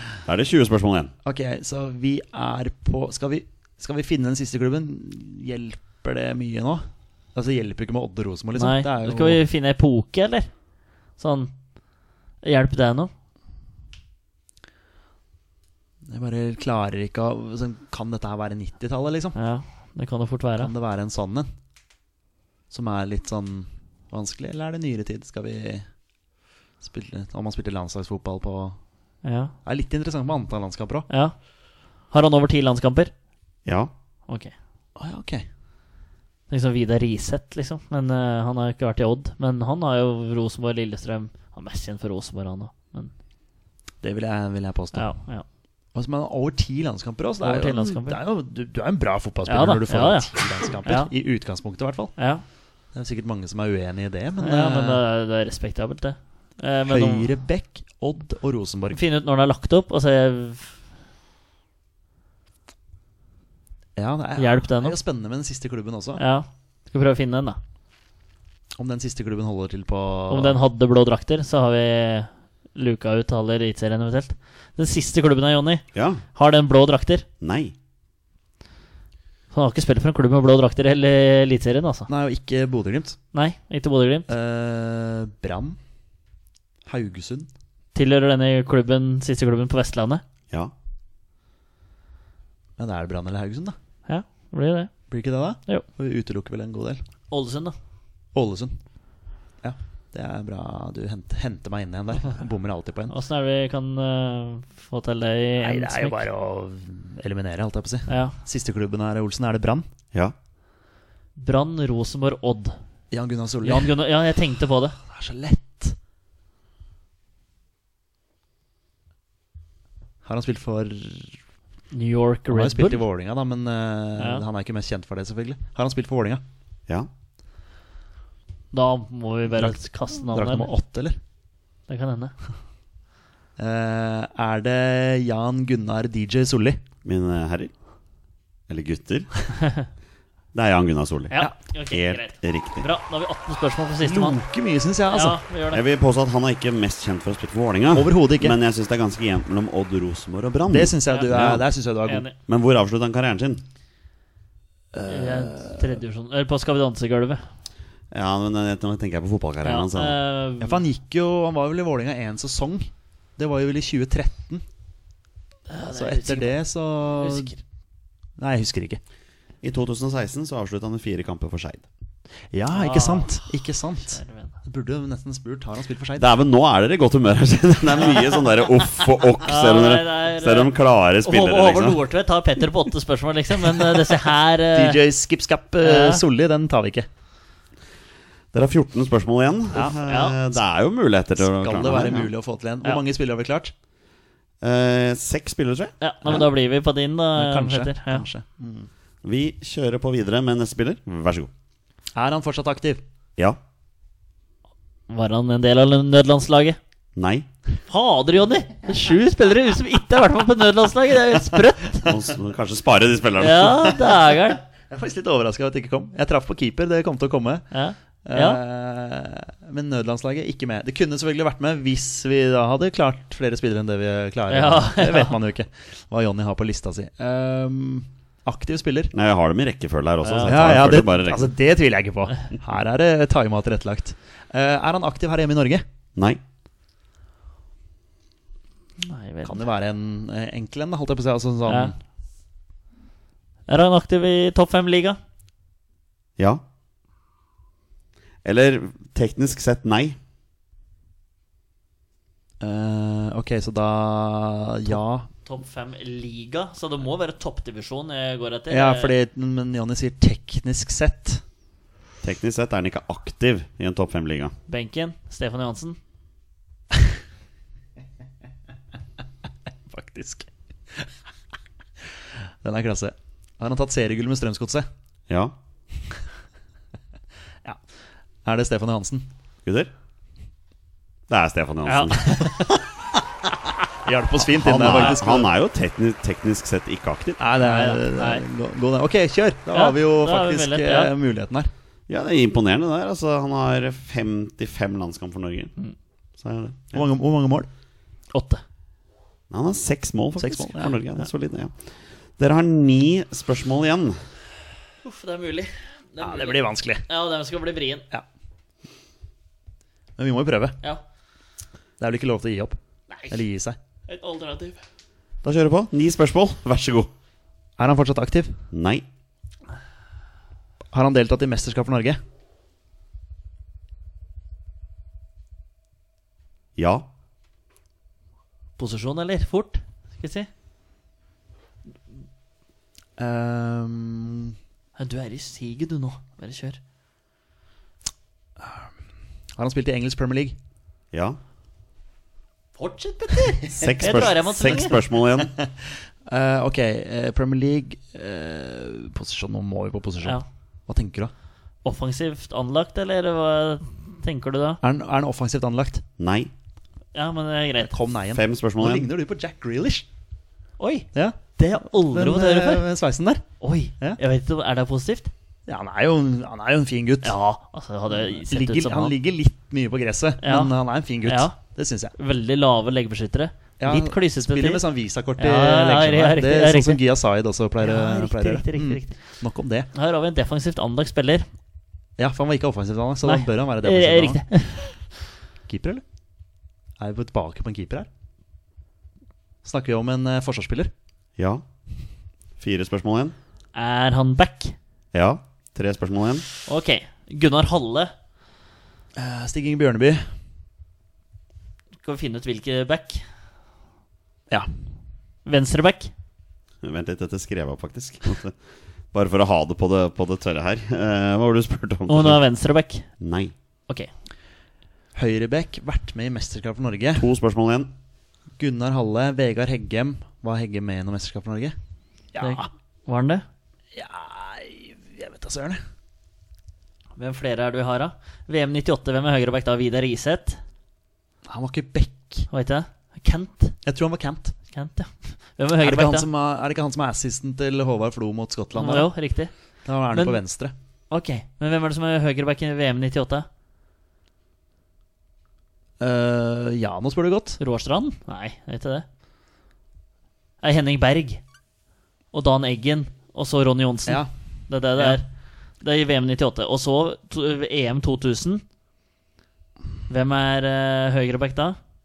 Da er det 20 spørsmål igjen. Ok, så vi er på skal vi, skal vi finne den siste klubben? Hjelper det mye nå? Altså Det hjelper jo ikke med Odd og Rosenborg, liksom. Nei, det er jo, Skal vi finne epoke, eller? Sånn Hjelp deg nå. Jeg bare klarer ikke å sånn, Kan dette her være 90-tallet, liksom? Ja, det kan det fort være. Kan det være en sånn en? Som er litt sånn vanskelig, eller er det nyere tid? Skal vi spille Om man spilte landslagsfotball på Ja, Det er litt interessant med antall landskamper òg. ja. Har han over ti landskamper? Ja. Ok. Å ja, ok. Liksom Vidar Riseth, liksom. Men eh, Han har jo ikke vært i Odd. Men han har jo Rosenborg, Lillestrøm Han er mest kjent for Rosenborg, han òg. Men Det vil jeg, vil jeg påstå. ja, ja. Altså, men over ti landskamper også. Det Over er jo, ti en- landskamper. det er jo, du, du er en bra fotballspiller Ja da, når du får ja, ja. ti landskamper. Ja. I utgangspunktet, i hvert fall. ja. Det er sikkert mange som er uenig i det, men, ja men det eh, er, det er respektabelt, det. Eh, men om- Høyre Bekk, Odd og Rosenborg. Finne ut når det er lagt opp, og se Ja, det er, Hjelp det den er jo opp. spennende med den siste klubben også. Ja. Skal prøve å finne en, da. Om den siste klubben holder til på Om den hadde blå drakter, så har vi luka ut alle eliteserien eventuelt. Den siste klubben av Jonny Ja. har den blå drakter. Nei. Så han har ikke spilt for en klubb med blå drakter i hele eliteserien, altså. Nei, og ikke Bodø-Glimt. Nei, ikke Bodø-Glimt. Eh, Brann. Haugesund. Tilhører denne klubben, siste klubben på Vestlandet. Ja. Ja, det er det Brann eller Haugesund, da. Ja, det blir det. Blir ikke det, da? Jo. Og vi utelukker vel en god del. Ålesund, da. Ålesund. Ja, det er bra du henter, henter meg inn igjen der. Bommer alltid på en. Åssen er det vi kan eh, få til det i Nei, en det er jo smekk? bare å eliminere, holdt jeg på å si. Ja. Siste klubben her, Olsen, er det Brann? Ja. Brann, Rosenborg, Odd. Jan Gunnar Solli. Jan Gunnar Ja, jeg tenkte på det. Det er så lett! Har han spilt for Han New York har jo Red spilt i Bull. Vålinga da, men eh, Ja. han er ikke mest kjent for det, selvfølgelig. Har han spilt for Vålinga? Ja. Da må vi bare kaste Drakt navnet. nummer eller? åtte, eller? Det kan hende. Eh, er det Jan Gunnar DJ Solli? Mine herrer. Eller gutter. Det er Jan Gunnar Solli. Ja, ok, greit. Helt riktig. Bra. Da har vi 18 spørsmål på sistemann. Loke mye, syns jeg, altså. Ja, vi gjør det. Jeg vil påstå at han er ikke mest kjent for å spille for Vålerenga. Overhodet ikke. Men jeg syns det er ganske jevnt mellom Odd Rosenborg og Brann. det syns jeg, du er- Ja. der syns jeg du er god. Enig. Men hvor avslutta han karrieren sin? I en Eh, tredje divisjon. Eller på Skal vi danse-gulvet. Ja, men eh, Nå tenker jeg på fotballkarrieren hans. Ja, da. Ja, eh, for han gikk jo Han var vel i Vålinga én sesong. Det var jo vel i 2013. Ja, det Så er jeg etter usikker det så på. Usikker. Nei, jeg husker ikke. I 2016 så avslutta han med fire kamper for Skeid. Ja, Ah. ikke sant? Ikke sant? Kjære venn. Jeg burde jo nesten spurt har han spilt for Skeid. Dæven, nå er dere i godt humør her. Det er mye sånn derre uff og okk, selv om Ja, dere det er- selv om klare Håvard spillere, Håvard liksom. Nordtvedt tar Petter på åtte spørsmål, liksom. Men eh, disse her eh, DJ Skipskap Ja. uh, Solli, den tar vi ikke. Dere har 14 spørsmål igjen. Ja, Eh, ja. Det er jo muligheter til å Skal klare det være her, ja. mulig å få til en? Ja. Hvor mange spillere har vi klart? Eh, seks spillere, tror jeg. Ja, nei, men da blir vi på din, da. Kanskje. Petter. Ja. Kanskje. Vi kjører på videre med neste spiller. Vær så god. Er han fortsatt aktiv? Ja. Var han en del av nødlandslaget? Nei. Fader, Jonny! Det er Sju spillere som ikke har vært med på nødlandslaget! Det er jo helt sprøtt! Må s- kanskje spare de spillerne. Ja, dægeren. Jeg er faktisk litt overraska over at det ikke kom. Jeg traff på keeper, det kom til å komme. Ja. Ja. Eh, men nødlandslaget ikke med. Det kunne selvfølgelig vært med hvis vi da hadde klart flere spillere enn det vi klarer. Ja, Det vet man jo ikke hva Jonny har på lista si. Ehm, aktiv spiller. Nei, jeg har dem i rekkefølge her også. så jeg Ja, tar ja, først det, bare altså, rekkefølge. det tviler jeg ikke på. Her er det tima tilrettelagt. Eh, er han aktiv her hjemme i Norge? Nei. Nei, vel. Kan jo være en eh, enkel en, da, holdt jeg på å si. Altså, sånn, Ja. Er han aktiv i topp fem-liga? Ja. Eller teknisk sett nei. eh, ok, så da ja. Topp fem-liga, så det må være toppdivisjon jeg går etter. Ja, fordi men Jonny sier teknisk sett. Teknisk sett er han ikke aktiv i en topp fem-liga. Benken, Stefan Johansen. Faktisk. Den er klasse. Har han tatt seriegull med Strømsgodset? Ja. Er det Stefan Johansen? Gutter? Det er Stefan Johansen. Hjalp oss fint Han, inn der, er, faktisk. han er jo teknisk, teknisk sett ikke aktiv. Nei, det er Nei, gå- gå ned. Ok, kjør! Da Ja, har vi jo da har vi faktisk mulighet, ja. eh, muligheten her. Ja, det er imponerende der. Altså, han har 55 landskamp for Norge. Så er det. Ja. Hvor mange, hvor mange mål? Åtte. Nei, Han har seks mål, faktisk, Seks mål, ja. for Norge. Det er solid, ja. Dere har ni spørsmål igjen. Uff, det er mulig. Det er mulig. vanskelig. Ja, den skal bli vrien. Men vi må jo prøve. Ja. Det er vel ikke lov til å gi opp? Eller Nei, gi seg. et alternativ. Da kjører vi på. Ni spørsmål, vær så god. Er han fortsatt aktiv? Nei. Har han deltatt i mesterskap for Norge? Ja. Posisjon, eller? Fort, skal vi si. Ehm, Ja, Du er i siget, du nå. Bare kjør. har han spilt i engelsk Premier League? Ja. Fortsett, Petter! Seks, Jeg tror spørs- jeg må seks tvinge. spørsmål igjen. Eh, ok, eh, Premier League eh, Posisjon, nå må vi på posisjon. Ja. Hva tenker du? da? Offensivt anlagt, eller hva tenker du da? Er han, er han offensivt anlagt? Nei. Ja, men det er greit. Kom nei igjen. Fem Nå spørsmål igjen. ligner du på Jack Grealish. Oi! Ja, eh, Det har jeg aldri fått høre før. sveisen der. Oi! ja. Jeg vet ikke, Er det positivt? Ja, han er jo, han er jo en fin gutt. Ja, altså hadde jeg sett ligger, ut som han han. ligger litt mye på gresset, Ja. men han er en fin gutt. Ja. Det syns jeg. Veldig lave leggebeskyttere. Ja, Litt klysete. Spiller til. med sånn visakort i Ja, ja, ja, leggskjema. ja, riktig, Det ja, er sånn riktig. som Gia Zaid også pleier å Ja, pleier å riktig, gjøre. riktig, Mm. riktig, riktig. Nok om det. Her har vi en defensivt anlagt spiller. Ja, for han var ikke offensivt anlagt, så Nei, da bør han være Eh, defensivt anlagt. Riktig. sånn. Keeper, eller? Er vi tilbake på en keeper her? Snakker vi om en eh, forsvarsspiller? Ja. Fire spørsmål igjen. Er han back? Ja. Tre spørsmål igjen. Ok. Gunnar Halle. Eh, Stig Inge Bjørneby. Skal vi finne ut hvilke back? Ja. Venstre back? Vent litt, dette skrev jeg opp, faktisk. Bare for å ha det på det, på det tørre her. Eh, hva var det du spurte om? Om han er venstre back? Nei. Ok. Høyrebekk, vært med i mesterskap for Norge. To spørsmål igjen. Gunnar Halle, Vegard Heggem. Var Heggem med i noe mesterskap for Norge? Det- Var han det? Jeg vet da søren, jeg. Hvem flere er det vi har, da? VM 98, hvem er høyreback da? Vidar Iseth? Han var ikke back. Hva heter det? Kent? Jeg tror han var Kent. Kent, ja. Hvem er Er det, ikke høyreback han da? som er, er det ikke han som er assisten til Håvard Flo mot Skottland? Jo, Da, riktig. da er han Men- på venstre. Ok, men hvem er det som er høyreback i VM 98? Eh, ja, nå spør du godt. Råstrand? Nei, jeg vet ikke det. Det er Henning Berg. Og Dan Eggen. Og så Ronny Johnsen. Ja. Det er det det Ja. er. Det er i VM 98. Og så E to, EM 2000. Hvem er uh, høyreback eh, da?